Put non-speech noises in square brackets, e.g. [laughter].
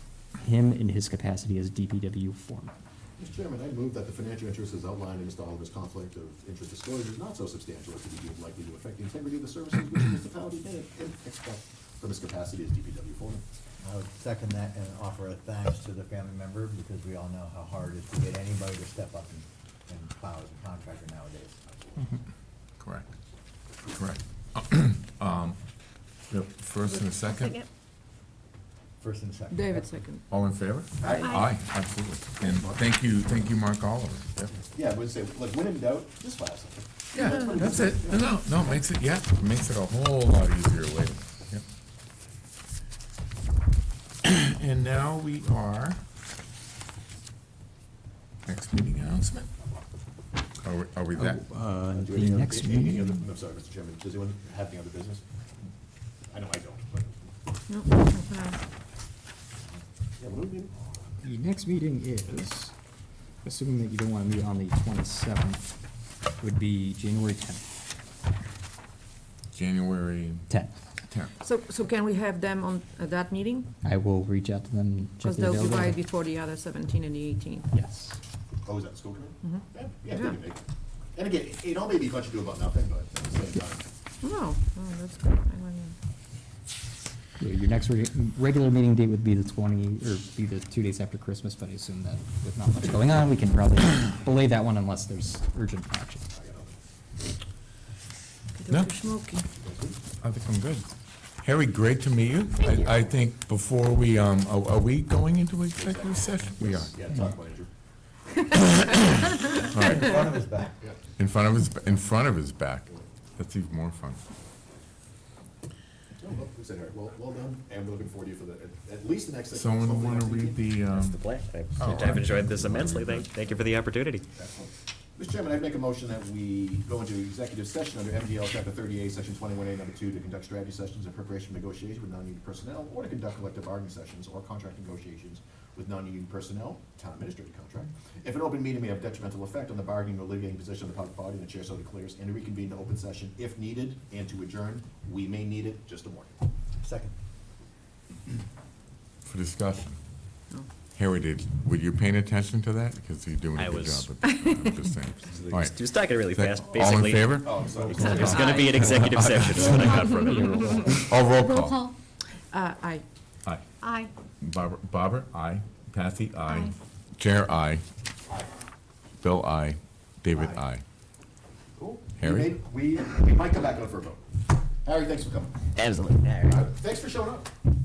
him in his capacity as DPW foreman. Mr. Chairman, I move that the financial interest as outlined in Mr. Oliver's conflict of interest disclosure is not so substantial as to be deemed likely to affect the integrity of the services which the municipality may expect from his capacity as DPW foreman. I would second that and offer a thanks to the family member, because we all know how hard it is to get anybody to step up and, and plow as a contractor nowadays. Correct, correct. [clears throat] Um, we have First and a second, First and second. David second. all in favor? Aye. Aye, absolutely. And thank you, thank you, Mark Oliver. Yeah, I would say, like, when in doubt, just file something. Yeah, that's it. No, No, no, it makes it, yeah, it makes it a whole lot easier later. Yep. [clears throat] And now we are, next meeting announcement. Are we, are we that? Uh, Do The any other- next any other- meeting, I'm sorry, Mr. Chairman, does anyone have any other business? I know I don't, but, Nope, okay. yeah, what do we do? the next meeting is, assuming that you don't want to meet on the twenty-seventh, would be January tenth. January Tenth. tenth. So, so can we have them on at that meeting? I will reach out to them and check Because their they'll be right availability. before the other seventeen and the eighteen. Yes. Oh, is that the school committee? Mhm. Yeah, Yeah, they Yeah. can make it. And again, it all may be much ado about nothing, but at the same time, No, no, Oh, that's good. I like that. Your your next reg- regular meeting date would be the 20, or be the two days after Christmas, but I assume that with not much going on, we can probably belay that one unless there's urgent action. I got nothing. No. Dr. Schmolke. I think I'm good. Harry, great to meet you. I, I think before we, um, are, are we going into executive session? We are. Yeah, talk about Andrew. All right. Front of his back. In front of his, in front of his back. That's even more fun. Oh, well, we said, all right, well, well done, and we're looking forward to you for the, at- at least the next. session, Someone hopefully want to next read meeting. the, um, the plan. I've- Oh, I've I- enjoyed this immensely. Thank, thank you for the opportunity. Excellent. Mr. Chairman, I'd make a motion that we go into executive session under MDL Chapter thirty-eight, Section twenty-one A, number two, to conduct strategy sessions in preparation for negotiations with non-union personnel, or to conduct collective bargaining sessions or contract negotiations with non-union personnel, town administrative contract. If an open meeting may have detrimental effect on the bargaining or litigating position of the public body, the chair so declares, and to reconvene to open session if needed, and to adjourn, we may need it, just a warning. Second. for discussion? Harry, did, were you paying attention to that? Because you're doing I a good was. job. uh, I'm just [laughs] saying. All right. Just talking really fast, All in basically. favor? Oh, I'm sorry. There's gonna be an executive session, is what I got from it. [laughs] All Oh, roll call. Uh, I, Aye. Aye. Barbara, Barbara, aye. Kathy, aye. Aye. Chair, aye. Bill, aye. David, aye. Cool. Harry? We, may- we we might come back on for a vote. Harry, thanks for coming. Absolutely. Uh, Thanks for showing up.